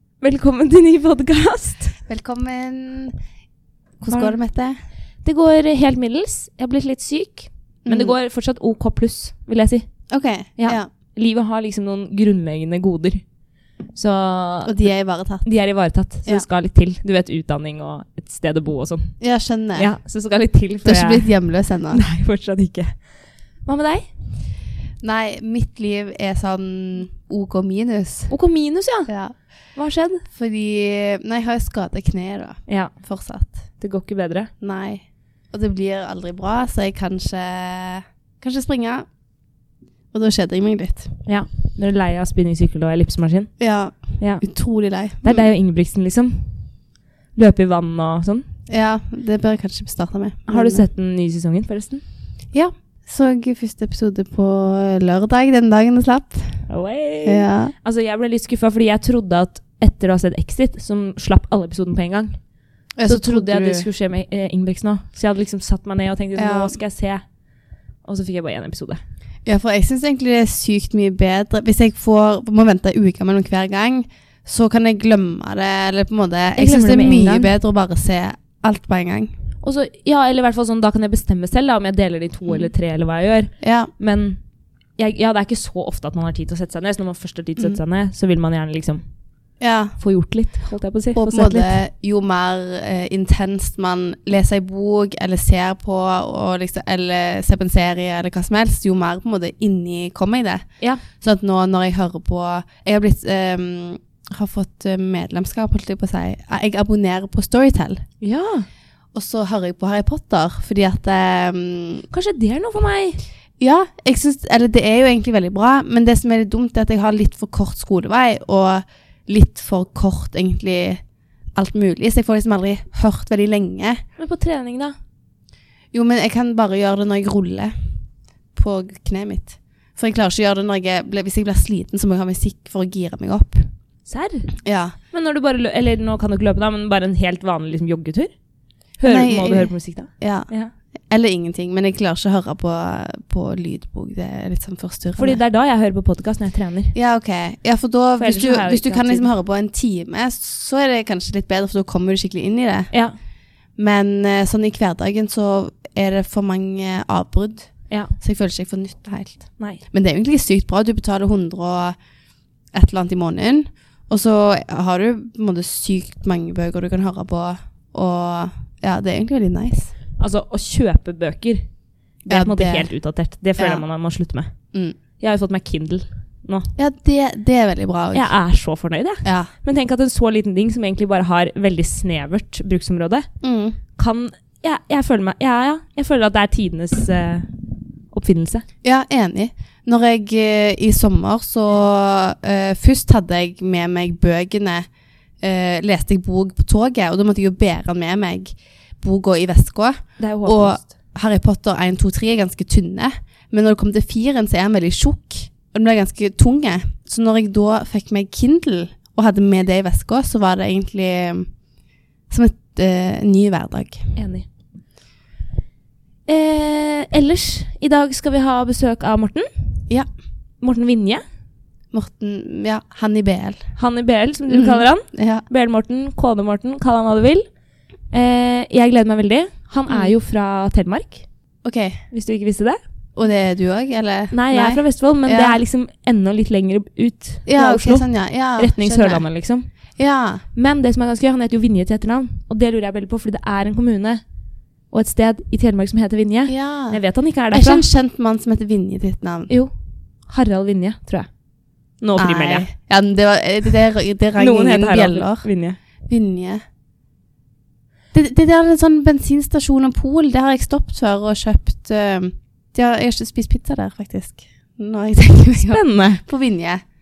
Velkommen til ny podkast. Velkommen. Hvordan går det, Mette? Det går helt middels. Jeg har blitt litt syk, men det Mm. går fortsatt OK pluss, vil jeg si. OK. Ja. Ja. Livet har liksom noen grunnleggende goder. Så Og de er ivaretatt. de er ivaretatt, så Ja. det skal litt til. Du vet, utdanning og et sted å bo og sånn. Ja, skjønner. Ja, så det skal litt til Du før har ikke blitt hjemløs ennå? Nei, fortsatt ikke. Hva med deg? Nei, mitt liv er sånn OK minus. OK minus, ja. Ja. Hva har skjedd? Fordi Nei, jeg har jo skada kneet, da. Ja, Fortsatt. det går ikke bedre. Nei. Og det blir aldri bra, så jeg kan ikke kan ikke springe. Og da kjeder jeg meg litt. Ja. Du er lei av spinningsykkel og ellipsemaskin? Ja. Ja. Utrolig lei. Det er deg og Ingebrigtsen, liksom. Løpe i vann og sånn. Ja, det bør jeg kanskje starte med. Har du Men- sett den nye sesongen, forresten? Ja. Så første episode på eh, lørdag, den dagen det slapp. Ja. Altså, jeg ble litt skuffa, fordi jeg trodde at etter å ha sett Exit, som slapp alle episoden på en gang, Ja, så, trodde jeg du- det skulle skje med eh, Ingebrigtsen òg. Så jeg hadde liksom satt meg ned og tenkt Ja. nå skal jeg se. Og så fikk jeg bare én episode. Ja, for jeg syns egentlig det er sykt mye bedre. Hvis jeg får, må vente ei uke mellom hver gang, så kan jeg glemme det. Eller på en måte Jeg, glemmer syns det det er med en mye gang. bedre å bare se alt på en gang. Og så, ja, eller i hvert fall sånn, Da kan jeg bestemme selv da, om jeg deler det i to eller tre, eller hva jeg gjør. Ja. Men jeg, ja, det er ikke så ofte at man har tid til å sette seg ned. Så når man først har tid til å sette seg ned, så vil man gjerne liksom ja. få gjort litt. holdt jeg på å si. Og på Få en sett litt. måte, jo mer eh, intenst man leser ei bok eller ser på, og liksom, eller ser på en serie eller hva som helst, jo mer på en måte inni kommer jeg det. Ja. Sånn at nå når jeg hører på Jeg har blitt ehm, har fått eh, medlemskap, holdt jeg på å si. Eh, Jeg abonnerer på Storytel. ja, Og så hører jeg på Harry Potter, fordi at ehm, kanskje det er noe for meg. Ja, jeg synes, eller det er jo egentlig veldig bra, men det som er litt dumt, er at jeg har litt for kort skolevei, og litt for kort egentlig alt mulig. Så jeg får liksom aldri hørt veldig lenge. Men på trening, da? Jo, men jeg kan bare gjøre det når jeg ruller på kneet mitt. For jeg klarer ikke å gjøre det når jeg, er- hvis jeg blir sliten, så må jeg ha musikk for å gire meg opp. Serr? Ja. Men når du bare lø Eller nå kan du ikke løpe, da, men bare en helt vanlig liksom, joggetur? Hører, Nei, må du høre på musikk da? ja. Ja. Eller ingenting, men jeg klarer ikke å høre på, på lydbok. Det er litt sånn forstyrrende. Fordi det er da jeg hører på podkast når jeg trener. ja, ok. Ja, for da, For hvis ellers du, så har jeg jo hvis du ikke kan hatt liksom tid. høre på en time, så er det kanskje litt bedre, for da kommer du skikkelig inn i det. Ja. Men eh, sånn i hverdagen så er det for mange avbrudd, ja. så jeg føler ikke jeg får nytte helt. Nei. Men det er jo egentlig sykt bra. Du betaler 100 og et eller annet i måneden, og så har du på en måte sykt mange bøker du kan høre på, og ja, det er egentlig veldig nice. Altså, å kjøpe bøker, det er Ja, på en måte det- helt utdatert. Det føler Ja. jeg man må slutte med. Mm. Jeg har jo fått meg Kindle nå. Ja, det, det er veldig bra. også. Jeg er så fornøyd, jeg. Ja. Men tenk at en så liten ting som egentlig bare har veldig snevert bruksområde, Mm. kan Jeg, jeg føler meg Ja, ja. Jeg føler at det er tidenes eh, oppfinnelse. Ja, enig. Når jeg eh, i sommer så eh, Først hadde jeg med meg bøkene. eh, leste jeg bok på toget, og da måtte jeg jo bære med meg boka i veska. Det er jo Og- håpløst. Harry Potter 1, 2, 3 er ganske tynne, men når det kommer til 4, så er han veldig tjukk. Og den ble ganske tunge. Så når jeg da fikk meg Kindle og hadde med det i veska, så var det egentlig mm, som et, eh, en ny hverdag. Enig. Eh, ellers, i dag skal vi ha besøk av Morten. Ja. Morten Vinje. Morten Ja, han i BL. Han i BL, som Mhm. du kaller han. Ja. BL-Morten, KD-Morten, kall han hva du vil. Eh, jeg gleder meg veldig. Han Mhm. er jo fra Telemark, OK. hvis du ikke visste det. Og det er du òg, eller? Nei, jeg er fra Vestfold, men Ja. det er liksom enda litt lenger ut fra Ja, ok, Oslo. sånn, ja. ja Retning skjønner. Sørlandet, liksom. Ja. Men det som er ganske gøy, han heter jo Vinje til etternavn, og det lurer jeg veldig på, fordi det er en kommune og et sted i Telemark som heter Vinje. ja. Jeg vet han ikke er Er ikke derfra. en kjent mann som heter Vinje til sitt navn? Jo. Harald Vinje, tror jeg. Nå frimelder jeg. Ja, men det, var, eh, det, det, det rang Noen ingen heter Harald bjeller. Vinje. Vinje. Det, det der er en sånn bensinstasjon og pol. Det har jeg stoppet før og kjøpt eh, det har, Jeg har ikke spist pizza der, faktisk. Når jeg tenker meg om. Spennende. På Vinje.